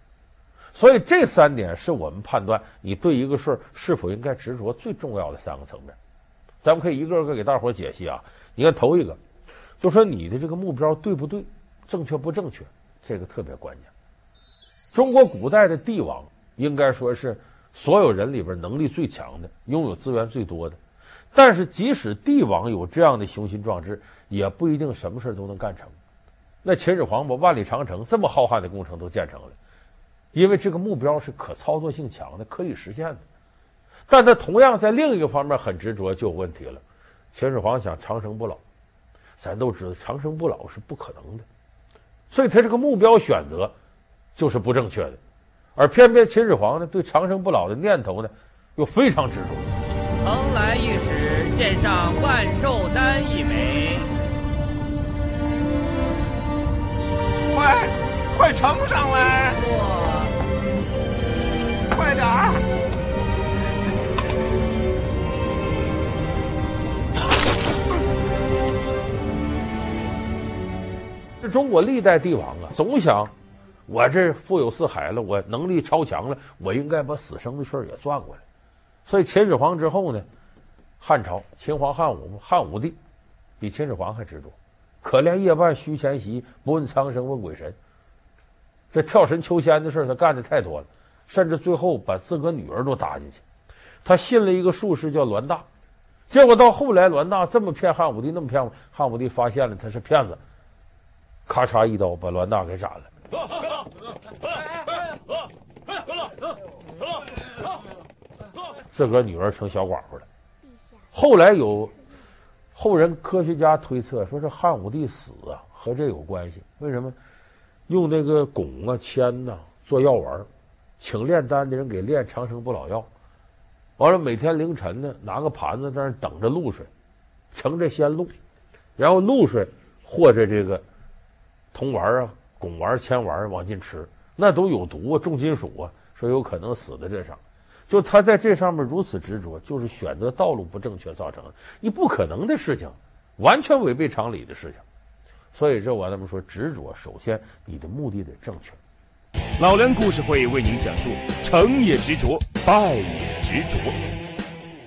所以这三点是我们判断你对一个事儿是否应该执着最重要的三个层面。咱们可以一个个给大伙解析啊。你看头一个，就说你的这个目标对不对，正确不正确，这个特别关键。中国古代的帝王应该说是所有人里边能力最强的，拥有资源最多的。但是，即使帝王有这样的雄心壮志，也不一定什么事都能干成。那秦始皇把万里长城这么浩瀚的工程都建成了，因为这个目标是可操作性强的，可以实现的。但他同样在另一个方面很执着，就有问题了。秦始皇想长生不老，咱都知道长生不老是不可能的，所以他这个目标选择就是不正确的。而偏偏秦始皇呢，对长生不老的念头呢，又非常执着。蓬莱御史献上万寿丹一枚，快，快呈上来！哇快点儿！这中国历代帝王啊，总想我这富有四海了，我能力超强了，我应该把死生的事儿也转过来。所以秦始皇之后呢，汉朝秦皇汉武汉武帝比秦始皇还执着。可怜夜半虚前席，不问苍生问鬼神。这跳神求仙的事他干的太多了，甚至最后把自个女儿都搭进去。他信了一个术士叫栾大，结果到后来栾大这么骗汉武帝，那么骗汉武帝，发现了他是骗子，咔嚓一刀把栾大给斩了。自个儿女儿成小寡妇了。后来有后人科学家推测说，这汉武帝死啊和这有关系。为什么？用那个汞啊、铅呐做药丸，请炼丹的人给炼长生不老药。完了，每天凌晨呢，拿个盘子在那等着露水，盛着鲜露，然后露水和着这个铜丸啊、汞丸、铅丸往进吃，那都有毒啊，重金属啊，说有可能死在这上。就他在这上面如此执着，就是选择道路不正确造成的，你不可能的事情，完全违背常理的事情。所以这我那么说，执着首先你的目的得正确。老梁故事会为您讲述：成也执着，败也执着。